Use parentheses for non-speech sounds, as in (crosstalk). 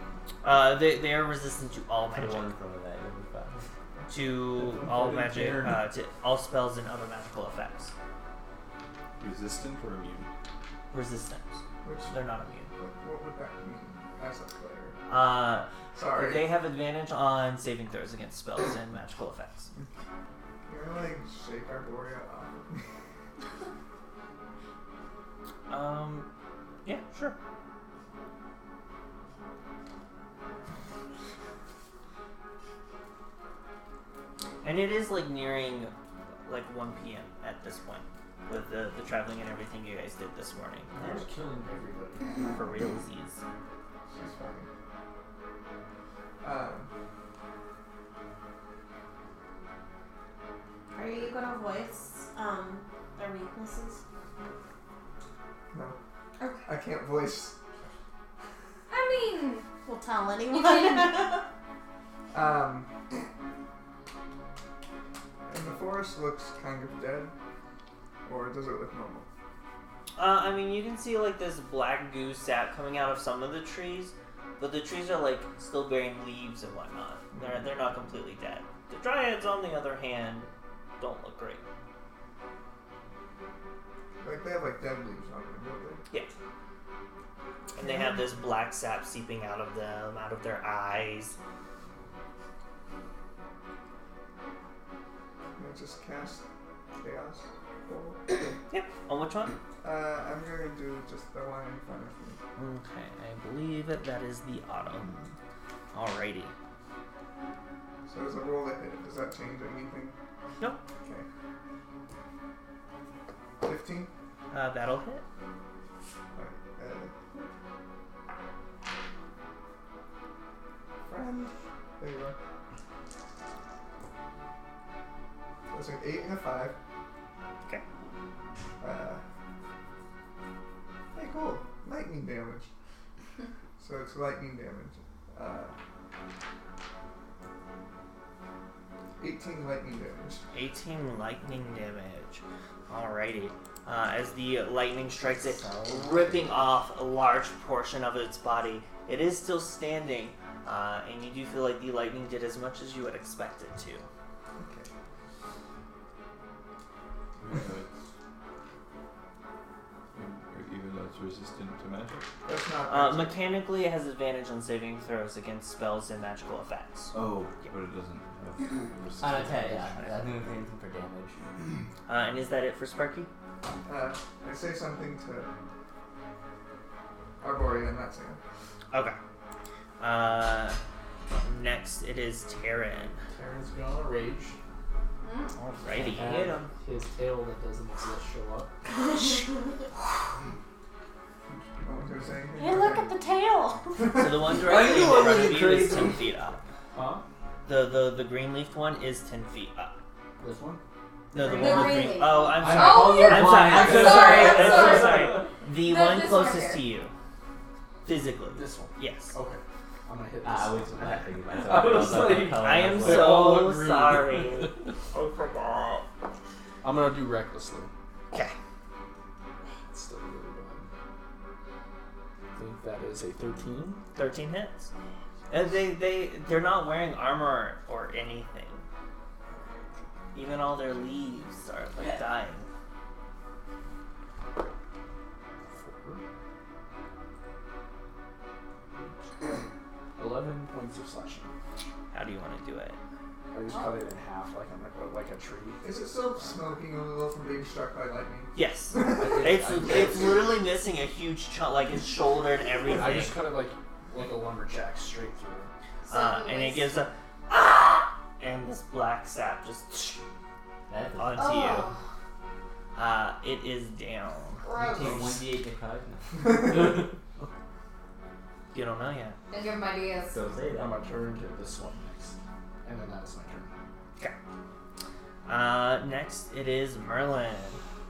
Uh, they, they are resistant to all Put magic. one in front of that. You'll be fine. To Don't all put it magic, there. uh, to all spells and other magical effects. Resistant (laughs) or immune? Resistant. Which They're not immune. what would that mean as a player? Uh, Sorry. They have advantage on saving throws against spells and magical effects. You're gonna like shake Arborea up. Um, yeah, sure. And it is like nearing like 1 p.m. at this point with the, the traveling and everything you guys did this morning. I'm just killing everybody. For realsies. She's funny. Um, Are you gonna voice um their weaknesses? no, Okay. I can't voice. I mean, We'll tell anyone. can- Um, and the forest looks kind of dead, or does it look normal? Uh, I mean, you can see like this black goo sap coming out of some of the trees, but the trees are like still bearing leaves and whatnot. They're, they're not completely dead. The dryads, on the other hand, don't look great. Like they have like dead leaves on them, don't they? Yeah. And they have this black sap seeping out of them, out of their eyes. Can I just cast chaos. Ball? Yep. On which one? Uh, I'm gonna do just the one in front of me. Okay, I believe that that is the autumn. Alrighty. So there's a roll that hit. Does that change anything? No. Okay. Fifteen. Uh, that'll hit. Alright, uh, friend. There you are. There's an eight and a five. Okay. Uh, hey, cool. Lightning damage. (laughs) so it's lightning damage. Uh, 18 lightning damage. 18 lightning damage. Alrighty. Uh, as the lightning strikes it, ripping off a large portion of its body, it is still standing, uh, and you do feel like the lightning did as much as you had expected to. Okay. Even though it's- even- Even though it's resistant to magic? That's not. Uh, mechanically, it has advantage on saving throws against spells and magical effects. Oh, but it doesn't have resistance. On a 10, yeah. I think we can for damage. Uh, and is that it for Sparky? uh, I say something to Arborea, and that's it. Okay. Uh, next, it is Terran. Terran's gonna rage. Alrighty. and Hit him. His tail that doesn't exist show up. No one's gonna say anything. (laughs) Hey, look at the tail. So the one Are you directly in front already of you is crazy? 10 feet up. Huh? The, the, the green leafed one is 10 feet up. This one? No, the The one with green green. leaf. Oh, I'm I'm sorry. Oh, colorblind. you're I'm sorry. I'm so sorry. I'm sorry, I'm so I'm sorry. sorry. The No, one this one closest here. to you, physically. This one. Yes. Okay. I'm gonna hit this. Ah, I was laughing at myself. I was Color, like- "Oh, color, I am color. They all so look green. sorry. (laughs) I forgot. I'm gonna do recklessly. Okay. It's still really bad. I think that is a 13. 13 hits. And they they they're not wearing armor or anything. Even all their leaves are like dying. Four. Eleven points of slashing. How do you want to do it? I just cut it in half, like I'm like, like a tree. Is it still smoking a little from being struck by lightning? Yes. I (laughs) It's just- (laughs) I- it's literally missing a huge chunk, like its shoulder and everything. I just cut it like like a lumberjack straight through. uh, So and it anyways. gives a ah, and this black sap just (sniffs) That is- onto Oh, you. Uh, it is down. gross. Take 1d8 necrotic. You don't know yet. Don't give him ideas. So say I'm that. gonna turn to this one next, and then that's my turn. Uh, next it is Merlin.